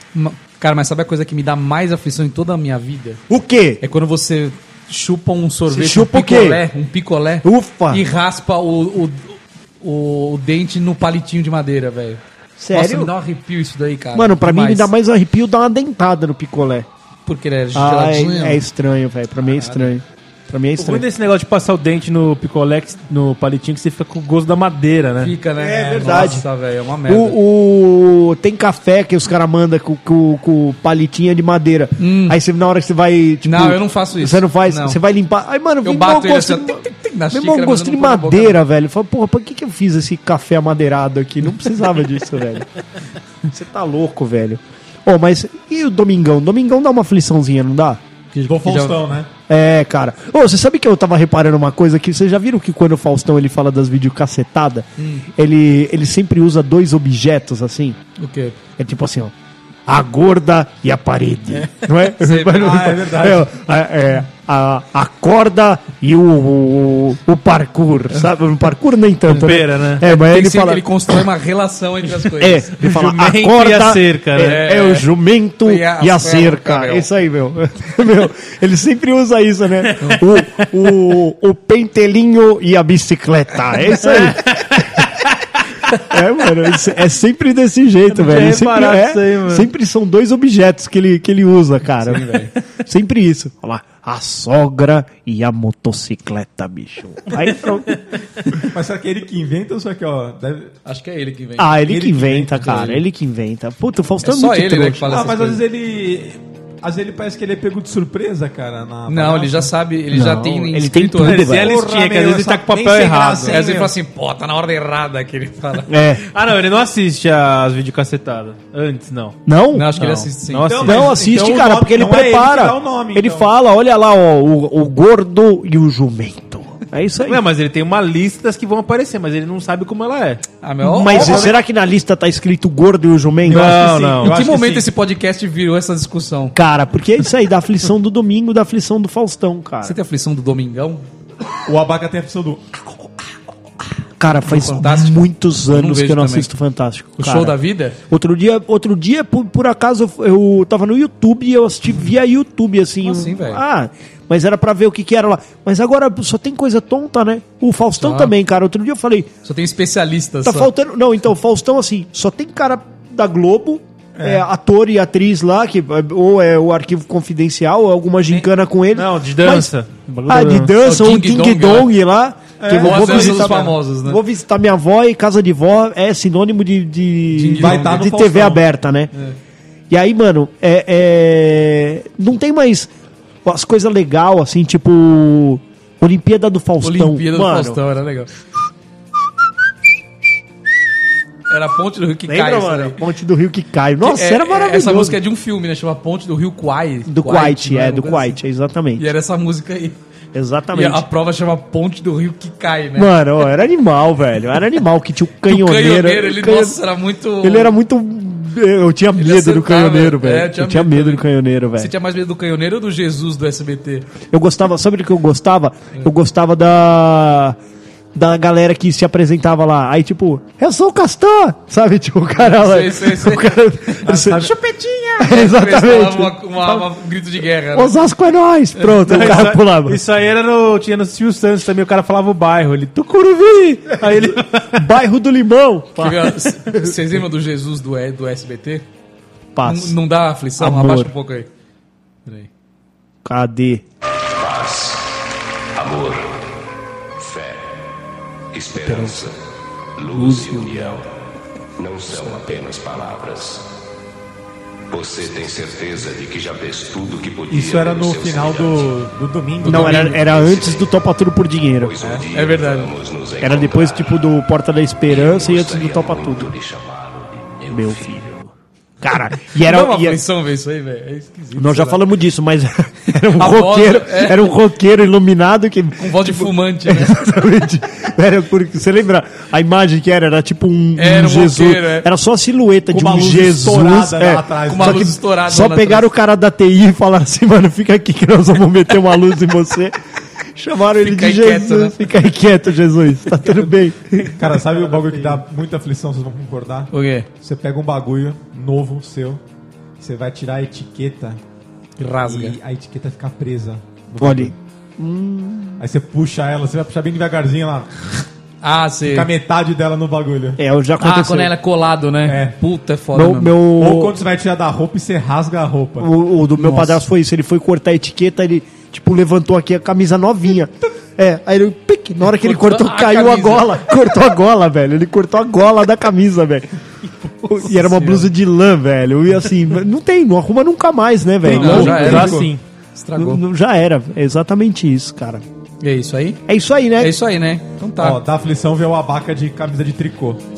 Ma- Cara, mas sabe a coisa que me dá mais aflição em toda a minha vida? O quê? É quando você chupa um sorvete, Você chupa um o quê? picolé, um picolé, Ufa! e raspa o, o, o, o dente no palitinho de madeira, velho. Sério? Nossa, me dá um arrepio isso daí, cara. Mano, pra mim me Demais. dá mais um arrepio dar uma dentada no picolé. Porque ele é Ah, geladinho. é, é estranho, velho. Pra mim é estranho. Pra mim é O ruim estranho. desse negócio de passar o dente no picolé, que- no palitinho, é que você fica com o gosto da madeira, né? Fica, né? É verdade. Nossa, velho, é uma merda. O, o- tem café que os caras mandam com, com, com palitinha de madeira. Aí você, na hora que você vai. tipo, Hum. Não, eu não faço isso. Você não faz? Não. Você vai limpar. Aí, mano, Eu me bato dá um ele gosto assim, de- ó, tic, tic, tic, na me dá xícara, um mas gosto eu de não ponho na boca, madeira, velho. Fala, porra, por que, que eu fiz esse café amadeirado aqui? Não precisava disso, velho. Você tá louco, velho. Ô, mas e o Domingão? Domingão dá uma afliçãozinha, não dá? Que, Do Tipo, que já- Faustão, né? É, cara. Ô, você sabe que eu tava reparando uma coisa que vocês já viram que quando o Faustão ele fala das videocacetada, ele, ele sempre usa dois objetos assim. O quê? É tipo assim, ó. A gorda e a parede. Não é? Ah, é verdade. É, ó, a, é, a, a corda e o, o, o parkour, sabe? O parkour nem tanto. Pera, né? É, mas Tem ele que ser fala. que ele constrói uma relação entre as É, coisas. assim. ele fala a jumento corda e a cerca, né? É, é o jumento e E a, a- cerca. meu. Isso aí, meu. Meu, Ele sempre usa isso, né? O, o, o pentelinho e a bicicleta. É isso aí. É, mano, isso- é sempre desse jeito, velho. tinha sempre, reparado é- isso aí, mano. sempre são dois objetos que ele, que ele usa, cara. sempre isso. Olha lá, a sogra e a motocicleta, bicho. Aí pronto. Mas será que é ele que inventa ou será que, ó. deve- Acho que é ele que vem. Ah, ele, que inventa, cara. Ele que inventa. Puta, o Faustão é, É só muito ele, né, trouxa. que fala Ah, essas mas às coisas. vezes ele. Às vezes ele parece que ele é pego de surpresa, cara. Na Não, ele já sabe, ele já Não, tem ele inscrito tem tudo, antes. Mas é a velho. listinha, que às Porra, vezes ele meu, tá com o é nem papel sem errado. graça, Às hein? vezes ele meu. fala assim, pô, tá na hora errada que ele fala. É. Ah, não, ele não assiste as videocacetadas. Antes, não. Não? Não, acho que ele Não. assiste sim. Não Então, assiste. mas- Não, assiste, então o cara, nome- porque ele não é ele que prepara. Ele, dá o nome, então. fala, olha lá, ó, o, o gordo e o jumento. É isso aí. Ué, mas ele tem uma lista das que vão aparecer, mas ele não sabe como ela é. Ah, meu, Mas ó, será que na lista tá escrito o gordo e o jumento? Não, sim. não. né? Eu em que acho que momento sim. esse podcast virou essa discussão? Cara, porque é isso aí, da aflição do domingo, da aflição do Faustão, Você cara. tem aflição do Domingão? O Abaca tem a opção do. Cara, faz um Fantástico? muitos não anos vejo que eu não também. assisto Fantástico. O cara. show da vida? Outro dia, outro dia por, por acaso, eu eu tava no YouTube e eu assisti via YouTube, assim. Como assim, um- velho? Ah, mas era pra ver o que que era lá. Mas agora só tem coisa tonta, né? O Faustão Só. também, cara. Outro dia eu falei, Só tem especialistas. Tá só. faltando. Não, então, Faustão, assim, só tem cara da Globo. é, ator e atriz lá, que, ou é o arquivo confidencial, ou alguma gincana com ele. Não, de dança. Mas- ah, de dança, É o ou Ding Ding Dong, Dong lá. que eu ou as danças dos famosos, né? vou visitar minha avó e casa de vó é sinônimo de, de, Ding Vai tá no de Faustão. TV aberta, né? E aí, mano, é, é, não tem mais as coisas legais, assim, tipo Olimpíada do Faustão. Olimpíada mano, do Faustão, era legal. Era a ponte do Rio que Lembra, cai. isso mano? daí. Ponte do Rio que cai. Nossa, É- era é- maravilhoso. Essa música é de um filme, né? Chama Ponte do Rio Quai. Do Kuwait, não é, do Alguma coisa Kuwait, assim. exatamente. E era essa música aí. E Exatamente. a prova chama Ponte do Rio que cai, né? Mano, ó, era animal, velho. Era animal que tinha o E o canhoneiro. canhoneiro, ele, canho- nossa, era muito... ele era muito. Eu tinha Ele medo do acertava, canhoneiro, é, velho. eu tinha, medo, do também. canhoneiro, Você velho. tinha mais medo do canhoneiro ou do Jesus do SBT? Eu gostava, sabe do que eu gostava? Eu gostava da. Da galera que se apresentava lá. Aí, tipo, eu sou o Castan! Sabe, tipo, o cara lá. Sei, sei, Ah, tá sei. O cara. Aí Chupetinha! começava Exatamente. Uma, uma- uma- um grito de guerra. né? Osasco é nós! Pronto, o cara é- pulava. Isso aí era no. Tinha no Silvio Santos também, o cara falava o bairro, ele. Tucuruvi! Aí ele. é- Bairro do Limão! Que era- Vocês lembram do Jesus do, E- do SBT? Passa. N- Não dá aflição? Amor. Abaixa um pouco aí. Peraí. Cadê? Paz, amor, fé, esperança, luz e união não são apenas palavras. Você tem certeza de que já fez tudo o que podia Isso era no pelos seus final semelhantes? do, do domingo. né? Não, era, era antes do Topa Tudo por Dinheiro. Pois um dia É verdade. vamos nos Era depois, tipo, do Porta da Esperança e antes do encontrar. Topa Muito Tudo. lhe chamaram de Meu filho. Cara, e era. Dá uma e- aflição ver isso aí, velho. É esquisito. nós já sei lá. falamos disso, mas era um A voz, roqueiro, é. era um roqueiro iluminado que. Com voz Um de Tipo, fumante, né? Exatamente. Era porque, você lembra a imagem que era? Era tipo um, Era um Jesus. roqueiro, é. Era só a silhueta Com de uma um luz Jesus. estourada lá É. atrás. né? Com uma só luz que estourada só lá pegaram atrás. o cara da TI e falaram assim, mano, fica aqui que nós vamos meter uma luz em você. Chamaram ele de Fica aí quieto, Jesus. né? Fica aí quieto, Jesus. Tá tudo bem. Cara, sabe o bagulho que dá muita aflição, vocês vão concordar? O quê? Você pega um bagulho novo seu, você vai tirar a etiqueta Rasga. e a etiqueta fica presa. no Olha. bagulho. Aí você puxa ela, você vai puxar bem devagarzinho lá, Ah, sei. fica a metade dela no bagulho. É, eu já Ah, aconteceu. quando ela é colado, né? É. Puta, é foda Meu, mesmo. meu- Ou quando você vai tirar da roupa e você rasga a roupa. o, o do meu padrasto foi isso. Ele foi cortar a etiqueta, ele, tipo, levantou aqui a camisa novinha. É, aí ele, pique, na hora que ele Cortou cortou, a caiu a camisa. gola. Cortou a gola, velho. Ele cortou a gola da camisa, velho. E era uma blusa de lã, velho. E assim, não tem, não arruma nunca mais, né, velho? Não, já era. assim. sim. Estragou. Não- não- já era. É exatamente isso, cara. E é isso aí? É isso aí, né? É isso aí, né? Então tá. Ó, dá aflição ver o abaca de camisa de tricô.